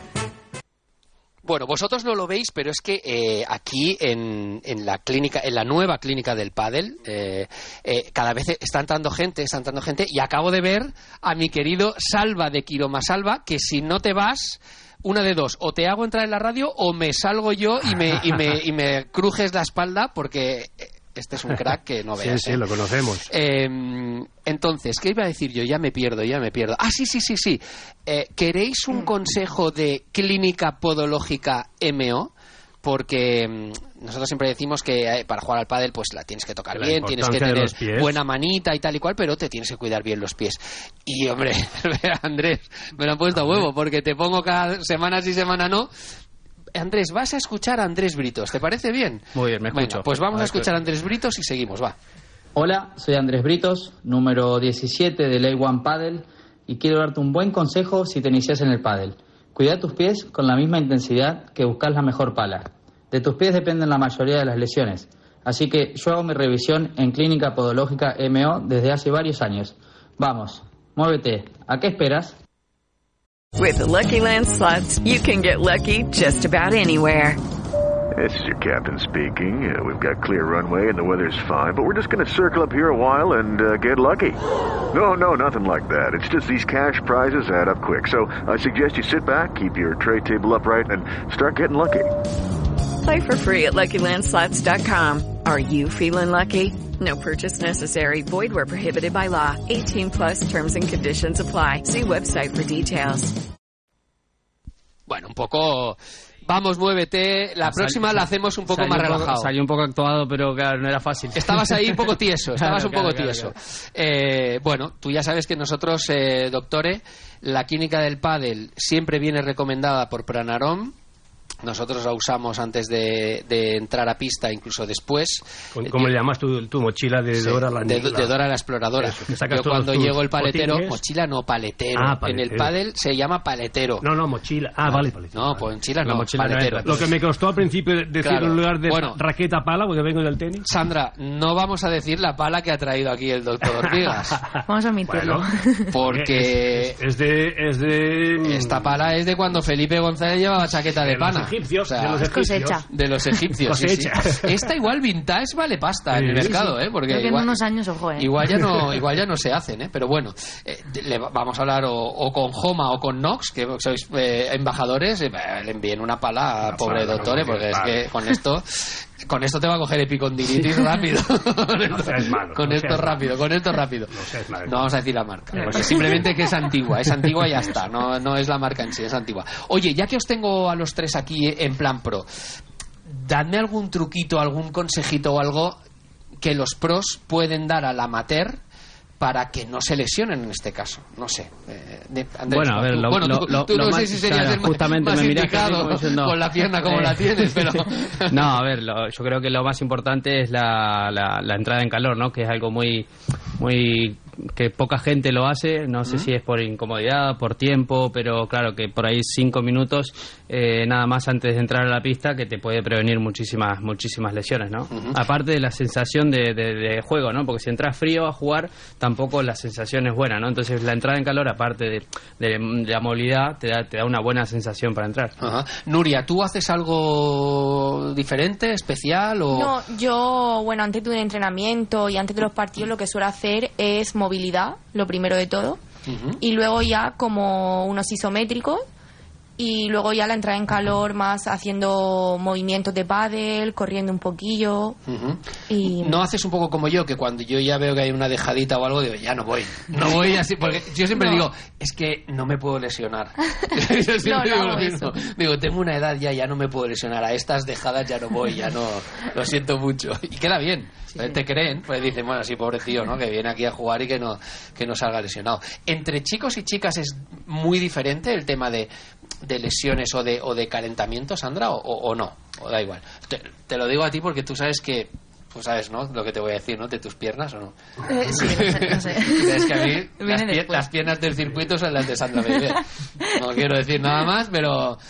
Bueno, vosotros no lo veis, pero es que eh, aquí en, en la clínica, en la nueva clínica del pádel, eh, eh, cada vez está entrando gente, está entrando gente, y acabo de ver a mi querido Salva de Quiroma Salva, que si no te vas, una de dos, o te hago entrar en la radio, o me salgo yo y me, y me, y me crujes la espalda, porque eh, este es un crack que no Sí, veas. sí, ¿eh? lo conocemos. Eh, entonces, ¿qué iba a decir yo? Ya me pierdo, ya me pierdo. Ah, sí, sí, sí, sí. Eh, ¿Queréis un consejo de clínica podológica MO? Porque mm, nosotros siempre decimos que eh, para jugar al pádel pues la tienes que tocar La bien, tienes que importancia de tener los pies. buena manita y tal y cual, pero te tienes que cuidar bien los pies. Y hombre, Andrés, me lo han puesto a huevo porque te pongo cada semana sí, semana no. Andrés, vas a escuchar a Andrés Britos, ¿te parece bien? Muy bien, me Venga, escucho. pues vamos a ver, escuchar a Andrés Britos y seguimos, va. Hola, soy Andrés Britos, número 17 de Ley One Paddle, y quiero darte un buen consejo si te inicias en el paddle. Cuida tus pies con la misma intensidad que buscas la mejor pala. De tus pies dependen la mayoría de las lesiones, así que yo hago mi revisión en Clínica Podológica MO desde hace varios años. Vamos, muévete, ¿a qué esperas? With the Lucky Land slots, you can get lucky just about anywhere. This is your captain speaking. Uh, we've got clear runway and the weather's fine, but we're just going to circle up here a while and uh, get lucky. No, no, nothing like that. It's just these cash prizes add up quick. So I suggest you sit back, keep your tray table upright, and start getting lucky. Play for free at LuckyLandSlots.com. Are you feeling lucky? No purchase necessary. Void where prohibited by law. 18 plus terms and conditions apply. See website for details. Bueno, un poco. Vamos, muévete. La próxima la hacemos un poco Salió más poco- relajado. Salió un poco actuado, pero claro, no era fácil. Estabas ahí un poco tieso, estabas Claro, un poco claro, tieso. claro, Eh, bueno, tú ya sabes que nosotros, eh, doctores, la clínica del pádel siempre viene recomendada por Pranarom. Nosotros la usamos antes de, de entrar a pista, incluso después. Con- ¿Cómo le llamas tu, tu mochila de Sí, Dora la de, Niebla? de Dora la exploradora. Eso, que sacas Yo todos cuando tus llego el paletero, botines. mochila no, paletero. Ah, En el paletero. pádel se llama paletero. No, no, mochila. Ah, vale, vale. No, pues mochila La no, mochila no paletero. entra. Lo que me costó al principio decir Claro. en lugar de Bueno. raqueta pala, porque vengo del tenis. Sandra, no vamos a decir la pala que ha traído aquí el doctor Ortigas. Vamos a omitirlo. Porque Es de, es de... esta pala es de cuando Felipe González llevaba chaqueta de los pana. egipcios, de los Es egipcios. cosecha. De los egipcios, sí, sí. Cosecha. Esta igual vintage Ah, vale pasta en el Sí, sí. mercado, ¿eh? Porque Creo que igual, en unos años, ojo, ¿eh? igual ya no igual ya no se hacen, ¿eh? Pero bueno, eh, de- le va- vamos a hablar o, o con Joma o con Nox, que sois eh, embajadores, eh, bah, le envíen una pala al pobre pala, doctor, ¿eh? Porque porque es claro. que con esto... Con esto te va a coger epicondilitis Sí. rápido. No seas malo, con no esto seas malo. rápido, con esto rápido. No seas malo. No vamos a decir la marca. Vale. porque simplemente que es antigua. Es antigua y ya está. No, no es la marca en sí, es antigua. Oye, ya que os tengo a los tres aquí en plan pro, dadme algún truquito, algún consejito o algo que los pros pueden dar al amateur para que no se lesionen en este caso. No sé. eh, de- Andrés, Bueno, a ver, tú- lo- bueno, lo- tú- lo- tú lo no sé más- si serías claro, el más, justamente más me miras así indicado como diciendo- con la pierna como Eh. la tienes, pero... No, a ver, lo- yo creo que lo más importante es la, la- la entrada en calor, ¿no? Que es algo muy, muy que poca gente lo hace. No sé si es por incomodidad, por tiempo, pero claro que por ahí cinco minutos eh, nada más antes de entrar a la pista que te puede prevenir muchísimas, muchísimas lesiones, ¿no? Aparte de la sensación de, de- de juego, ¿no? Porque si entras frío a jugar tampoco la sensación es buena, ¿no? Entonces la entrada en calor, aparte de, de- de la movilidad, te da, te da una buena sensación para entrar. Ajá. Nuria, ¿tú haces algo diferente, especial o...? No, yo, bueno, antes de un entrenamiento y antes de los partidos lo que suelo hacer es movilidad, lo primero de todo, Ujú. y luego ya como unos isométricos y luego ya la entrada en calor más haciendo movimientos de pádel, corriendo un poquillo Ujú. y No haces un poco como yo, que cuando yo ya veo que hay una dejadita o algo, digo, ya no voy. No voy así, porque yo siempre No. digo, es que no me puedo lesionar. yo siempre No, no digo lo hago mismo. Digo, tengo una edad ya, ya no me puedo lesionar. A estas dejadas ya no voy, ya no. Lo siento mucho. Y queda bien. Eh, Te creen, pues dicen, bueno, sí, pobre tío, ¿no? Que viene aquí a jugar y que no, que no salga lesionado. Entre chicos y chicas es muy diferente el tema de, de lesiones o de, o de calentamiento, Sandra, o, o- o no. O da igual. Te, te lo digo a ti porque tú sabes que. Pues sabes, ¿no? Lo que te voy a decir, ¿no? De tus piernas o no. Eh, sí, no sé, no sé. Es que a mí las, Viene pier- las piernas del circuito son las de Sandra Bebé. No quiero decir nada más, pero